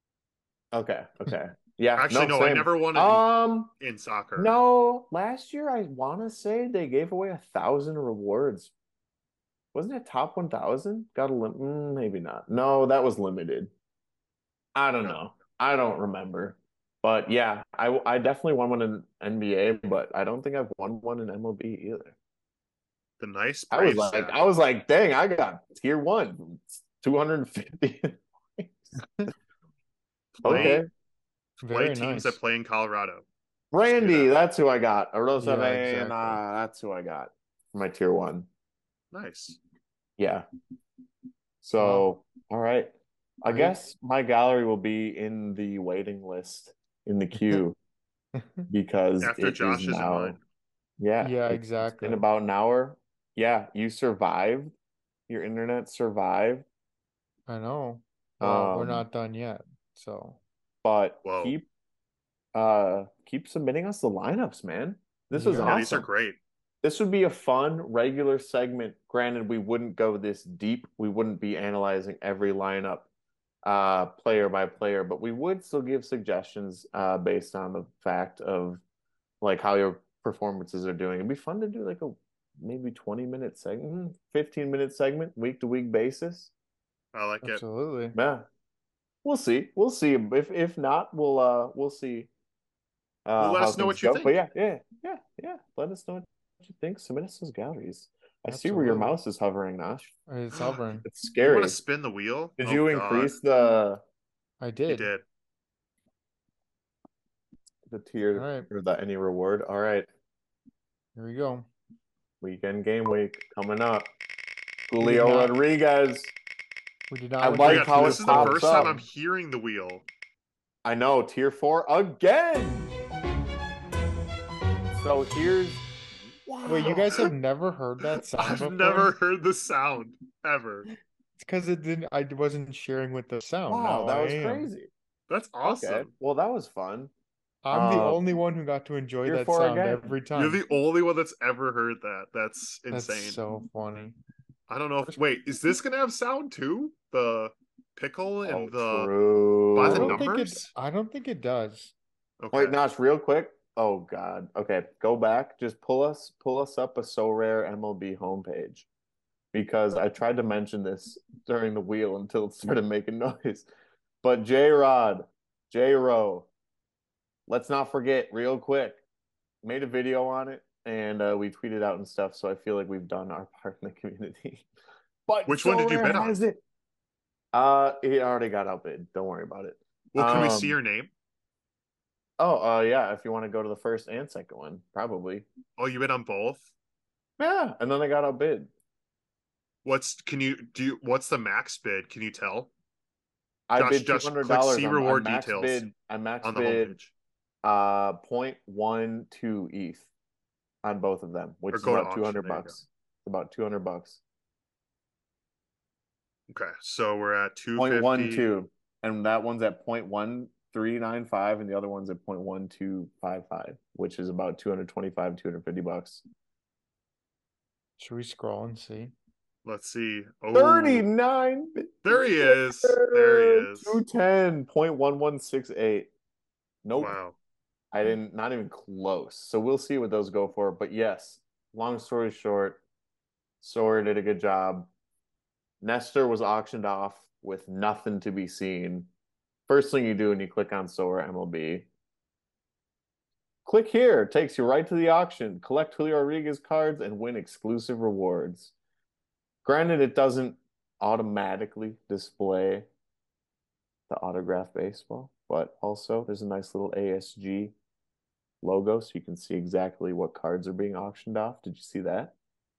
Okay, okay. Yeah. Actually, no, I never won it Um in soccer. no, last year I wanna say they gave away a thousand rewards. Wasn't it top one thousand? Got a lim- mm, maybe not. No, that was limited. I don't No. know. I don't remember. But yeah, I I definitely won one in NBA, but I don't think I've won one in MLB either. The nice I was like, stat. I was like, dang, I got tier one, 250. Play- okay. play teams nice. that play in Colorado. Brandy, that. that's who I got. Arosa Yeah, exactly. Uh, that's who I got for my tier one. Nice. Yeah. So, all right. I Great. guess my gallery will be in the waiting list in the queue because After it is Josh's and now. mine. Yeah. Yeah, it's exactly. In about an hour. Yeah, you survived. Your internet survived. I know. Well, we're Um, not done yet. So But Whoa. keep uh keep submitting us the lineups, man. This is Yeah, Yeah, these are great. This would be a fun regular segment. Granted, we wouldn't go this deep. We wouldn't be analyzing every lineup uh player by player, but we would still give suggestions uh based on the fact of like how your performances are doing. It'd be fun to do like a maybe 20 minute segment, 15 minute segment, week to week basis. I like it. absolutely. Yeah. We'll see. We'll see. If if not, we'll uh we'll see. Uh, Well, let us know what you go. think. But yeah, yeah, yeah, yeah. Let us know what you think. Submit us those galleries. I see where your mouse is hovering, Nash. It's hovering. It's scary. You want to spin the wheel? Did Oh, you God. increase the I did. You did. did. the tier All right. or the any reward? All right. Here we go. Weekend game week coming up. Julio not- Rodriguez. We did not. I like God, how this it is the pops first time. I'm hearing the wheel. I know, tier four again. So here's Wait, you guys have never heard that sound I've before? never heard the sound ever. It's because it didn't. I wasn't sharing with the sound. wow, Now that I was am. crazy. That's awesome. Okay, well that was fun. I'm the Um, only one who got to enjoy that for sound again. every time. You're the only one that's ever heard that. That's That's insane. so funny. I don't know if wait, is this gonna have sound too? The pickle and Oh, the true. by I the don't think it. numbers? I don't think it does. okay. Wait, Nosh, real quick. Oh God. Okay, go back. Just pull us pull us up a Sorare MLB homepage. Because I tried to mention this during the wheel until it started making noise. But J Rod, J Ro, let's not forget, real quick, made a video on it and uh, we tweeted out and stuff. So I feel like we've done our part in the community. But Which one did you bid on? It. Uh, it already got outbid. Don't worry about it. well, can we um, see your name? Oh, uh, yeah. If you want to go to the first and second one, probably. Oh, you bid on both? Yeah, and then I got outbid. What's can you do you, what's the max bid? Can you tell? I Josh, bid two hundred dollars. see reward I details Bid, I max On the bid homepage. uh point one two ETH on both of them, which is about two hundred auction, there you go. bucks. It's about two hundred bucks. Okay, so we're at two Point one two, and that one's at point one three nine five, and the other one's at point one two five five, which is about two hundred twenty five, two hundred fifty bucks. Should we scroll and see? Let's see. Oh. Thirty nine. There he is. There he is. Two ten point one one six eight. Nope. Wow. I didn't, not even close. So we'll see what those go for. But yes, long story short, Sorare did a good job. Nestor was auctioned off with nothing to be seen. First thing you do when you click on Sorare MLB, click here, it takes you right to the auction. Collect Julio Rodriguez cards and win exclusive rewards. Granted, it doesn't automatically display the autograph baseball, but also there's a nice little ASG logo so you can see exactly what cards are being auctioned off. Did you see that?